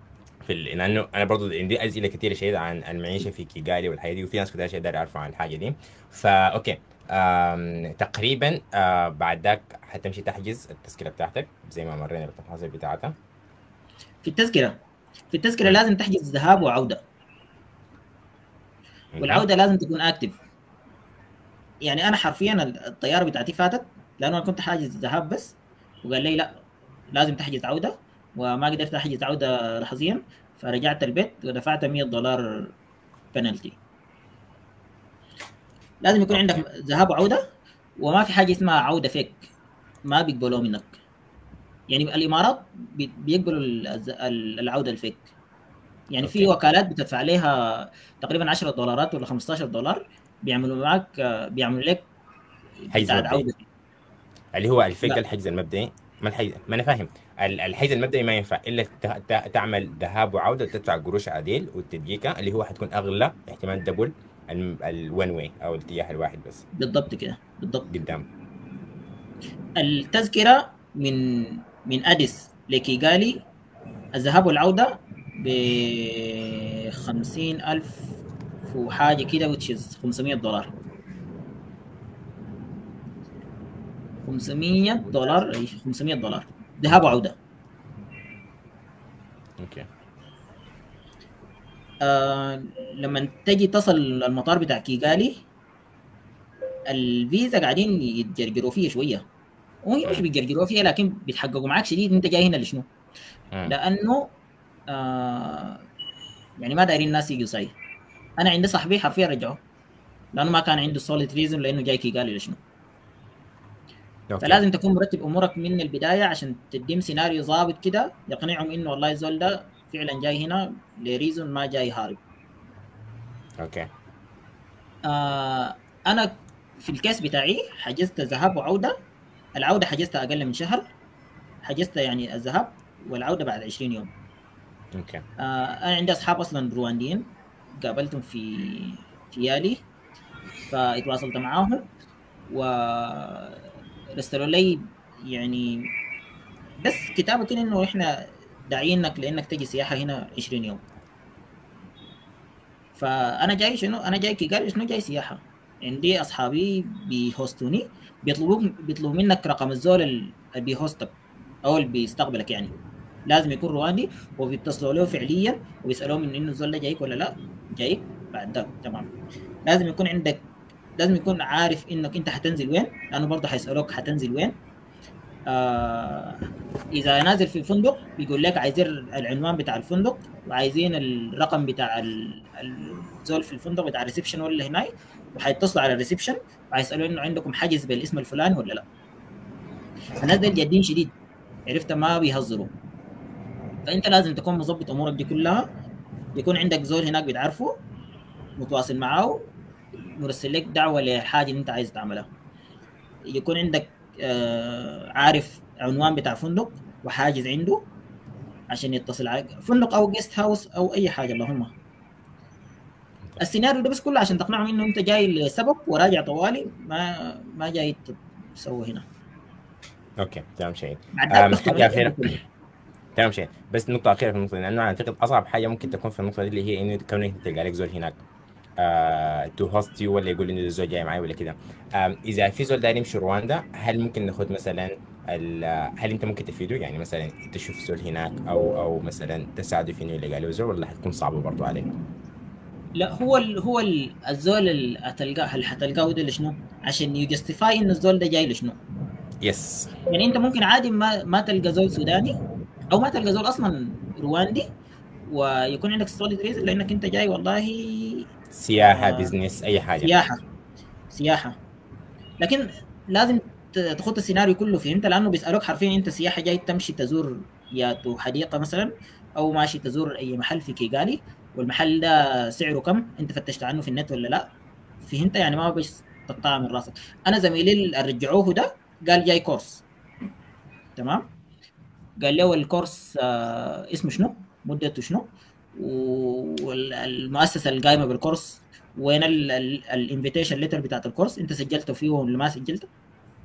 في. لأنه أنا برضو عندي اسئله كثيره شديده عن المعيشة في كيغالي والحياة دي وفي ناس كثير شديده يعرفوا عن الحاجة دي. فا أوكي. آم... تقريبا آه بعد ذاك حتمشي تحجز التذكرة بتاعتك زي ما مرينا بالتفاصيل بتاعتها. في التذكرة. في التذكرة لازم تحجز ذهاب وعودة. والعودة لازم تكون اكتف يعني أنا حرفيا الطيارة بتاعتي فاتت لأنه أنا كنت حاجز ذهاب بس وقال لي لا لازم تحجز عودة. وما قدرت احجز عوده لحظيا فرجعت البيت ودفعت 100 دولار بنالتي لازم يكون عندك ذهاب وعودة وما في حاجة اسمها عودة فيك ما بيقبلوه منك. يعني الإمارات بيقبلوا العودة الفيك يعني في وكالات بتدفع عليها تقريبا 10 دولارات ولا 15 دولار بيعملوا معك بيعملوا لك حجز عوده اللي هو الفيك الحجز المبدئي. ما الحيز ما أنا فاهم. الحيز المبدئي ما ينفع إلا تعمل ذهاب وعودة تدفع قروش عديل وتجيك اللي هو حتكون أغلى احتمال دبل الون واي أو الاتجاه الواحد بس. بالضبط كده بالضبط. قدام. التذكرة من من أديس لكيغالي الذهاب والعودة ب 50000 وحاجه كده وتشيز 500 دولار. 500 دولار أي 500 دولار. ذهاب وعوده أوكي. آه لما تجي تصل المطار بتاع كيغالي الفيزا قاعدين يتجرجروا فيها شوية. وهي مش بيتجرجروا فيها لكن بيتحققوا معاك شديد إنت جاي هنا لشنو؟ لأنه آه يعني ما دايرين الناس يجوا زي أنا عندي صاحبي حرفيا رجعوه لأنه ما كان عنده سوليد ريزون لأنه جاي كيغالي لشنو؟ أوكي. فلازم تكون مرتب أمورك من البداية عشان تديم سيناريو ضابط كده يقنعهم إنه والله الزول ده فعلا جاي هنا لريزون ما جاي هارب أوكي. آه أنا في الكيس بتاعي حجزت ذهاب وعودة. العودة حجزتها أقل من شهر. حجزت يعني الذهاب والعودة بعد 20 يوم. أوكي. آه أنا عندي أصحاب أصلا روانديين قابلتهم في في يالي. فاتواصلت معاهم. و رسلوا لي يعني بس كتابة كده إنه إحنا داعيينك لإنك تجي سياحة هنا 20 يوم. فأنا جاي شنو؟ أنا جاي قال شنو جاي سياحة؟ عندي أصحابي بيهوستوني بيطلبوك بيطلبوا منك رقم الزول اللي بيهوستك أو اللي بيستقبلك يعني. لازم يكون رواندي وبيتصلوا له فعليا وبيسألوه من إنه الزول ده جايك ولا لا؟ جايك بعد ده تمام. لازم يكون عندك لازم يكون عارف إنك أنت حتنزل وين لأنه برضه حيسالوك حتنزل وين. آه إذا نازل في الفندق بيقول لك عايزين العنوان بتاع الفندق وعايزين الرقم بتاع الزول في الفندق بتاع الريسبشن ولا هناي وحيتصلوا على الريسبشن وحيسالوا إنه عندكم حجز بالاسم الفلاني ولا لا. الناس دول جادين شديد عرفت؟ ما بيهزروا. فأنت لازم تكون مظبط أمورك دي كلها يكون عندك زول هناك بتعرفه متواصل معاه مرسل لك دعوة لحاجة إنت عايز تعملها. يكون عندك آه عارف عنوان بتاع فندق وحاجز عنده عشان يتصل عليك. فندق أو جيست هاوس أو أي حاجة اللهم. السيناريو ده بس كله عشان تقنعهم إنه أنت جاي لسبب وراجع طوالي ما ما جاي تسوي هنا. أوكي تمام شيء أخيرة. تمام شيء بس نقطة أخيرة في النقطة دي لأنه أعتقد أصعب حاجة ممكن تكون في النقطة دي اللي هي إنه كونك تلقى لك زول هناك. تو هوست يو ولا يقول إنه الزول جاي معي ولا كده إذا في زول داير يمشي رواندا هل ممكن ناخذ مثلا هل أنت ممكن تفيده يعني مثلا تشوف زول هناك أو أو مثلا تساعده في إنه يلقى له زول ولا حتكون صعبة برضه عليك؟ لا هو ال هو ال الزول اللي هتلقاه اللي حتلقاه ده لشنو؟ عشان يجستيفاي إن الزول ده جاي لشنو؟ يس يعني أنت ممكن عادي ما ما تلقى زول سوداني أو ما تلقى زول أصلا رواندي ويكون عندك سوليد ريزن لأنك أنت جاي والله سياحة آه بزنس أي حاجة. سياحة. سياحة. لكن لازم تخط السيناريو كله فهمت؟ لأنه بيسألوك حرفيا أنت سياحة جاي تمشي تزور يا تو حديقة مثلا أو ماشي تزور أي محل في كيغالي والمحل ده سعره كم؟ أنت فتشت عنه في النت ولا لأ؟ فهمت؟ يعني ما بس تقطع من راسك أنا زميلي اللي رجعوه ده قال جاي كورس تمام؟ قال له الكورس آه اسمه شنو؟ مدته شنو؟ والمؤسسة القايمة بالكورس. وين الانفيتيشن ليتر بتاعت الكورس؟ انت سجلته فيه ولا ما سجلته؟